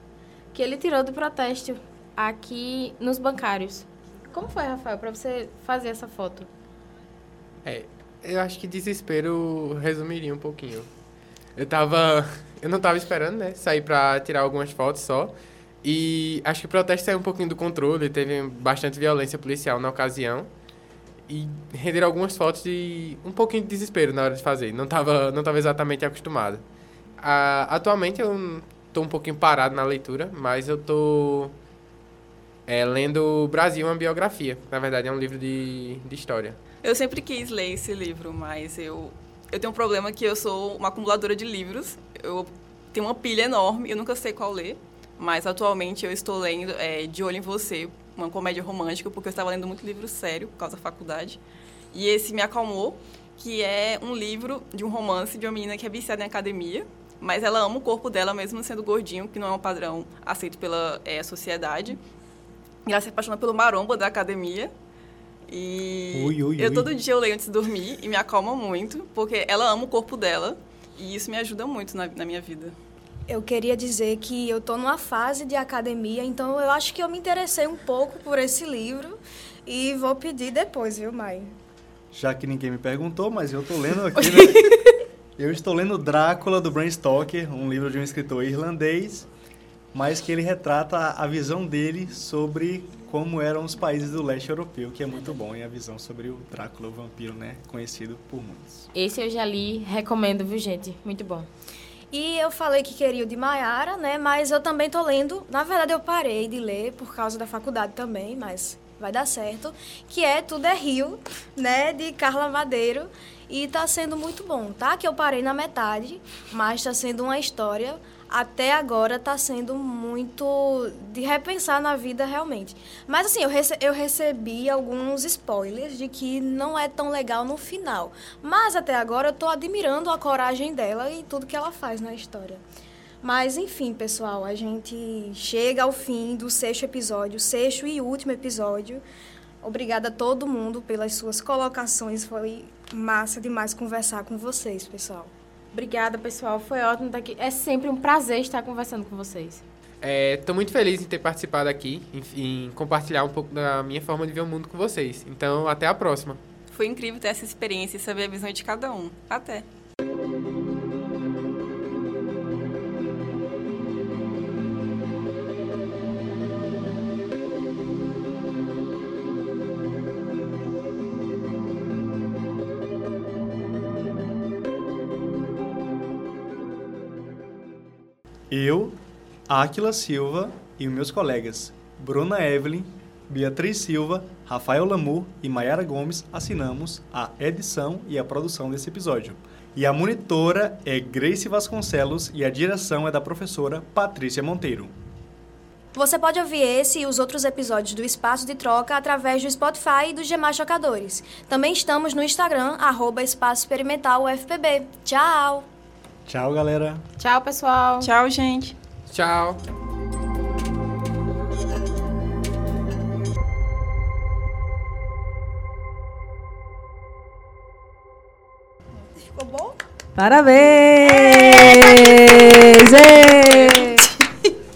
que ele tirou do protesto aqui nos bancários. Como foi, Rafael, para você fazer essa foto? É, eu acho que desespero resumiria um pouquinho. Eu tava. Eu não tava esperando, né? Sair pra tirar algumas fotos só. E acho que o protesto saiu um pouquinho do controle, teve bastante violência policial na ocasião. E renderam algumas fotos de um pouquinho de desespero na hora de fazer. Não estava não tava exatamente acostumado. Atualmente eu estou um pouquinho parado na leitura, mas eu estou é, lendo Brasil, uma biografia. Na verdade, é um livro de, de história. Eu sempre quis ler esse livro, mas eu, eu tenho um problema que eu sou uma acumuladora de livros. Eu tenho uma pilha enorme, eu nunca sei qual ler. Mas atualmente eu estou lendo é, De Olho em Você, uma comédia romântica, porque eu estava lendo muito livro sério por causa da faculdade. E esse me acalmou, que é um livro de um romance de uma menina que é viciada em academia, mas ela ama o corpo dela mesmo sendo gordinho, que não é um padrão aceito pela é, sociedade. E ela se apaixona pelo maromba da academia. E ui, ui, eu ui. todo dia eu leio antes de dormir e me acalma muito, porque ela ama o corpo dela e isso me ajuda muito na, na minha vida. eu queria dizer que eu tô numa fase de academia, então eu acho que eu me interessei um pouco por esse livro e vou pedir depois, viu, Mai? Já que ninguém me perguntou, mas eu tô lendo aqui, né? Eu estou lendo Drácula, do Bram Stoker, um livro de um escritor irlandês, mas que ele retrata a visão dele sobre como eram os países do leste europeu, que é muito bom, e a visão sobre o Drácula, o vampiro, né? Conhecido por muitos. Esse eu já li, recomendo, viu, gente? Muito bom. E eu falei que queria o de Maiara, né? Mas eu também tô lendo. Na verdade, eu parei de ler por causa da faculdade também, mas vai dar certo. Que é Tudo é Rio, né? De Carla Madeiro. E tá sendo muito bom, tá? Que eu parei na metade, mas tá sendo uma história. Até agora tá sendo muito de repensar na vida realmente. Mas assim, eu, rece eu recebi alguns spoilers de que não é tão legal no final. Mas até agora eu tô admirando a coragem dela e tudo que ela faz na história. Mas enfim, pessoal, a gente chega ao fim do sexto episódio, sexto e último episódio. Obrigada a todo mundo pelas suas colocações. Foi massa demais conversar com vocês, pessoal. Obrigada, pessoal. Foi ótimo estar aqui. É sempre um prazer estar conversando com vocês. Estou muito feliz em ter participado aqui, em, em compartilhar um pouco da minha forma de ver o mundo com vocês. Então, até a próxima. Foi incrível ter essa experiência e saber a visão de cada um. Até! Eu, Áquila Silva e meus colegas Bruna Evelyn, Beatriz Silva, Rafael Lamour e Mayara Gomes assinamos a edição e a produção desse episódio. E a monitora é Grace Vasconcelos e a direção é da professora Patrícia Monteiro. Você pode ouvir esse e os outros episódios do Espaço de Troca através do Spotify e dos demais chocadores. Também estamos no Instagram, arroba Espaço Experimental UFPB. Tchau! Tchau, galera! Tchau, pessoal! Tchau, gente! Tchau! Ficou bom? Parabéns! Ê!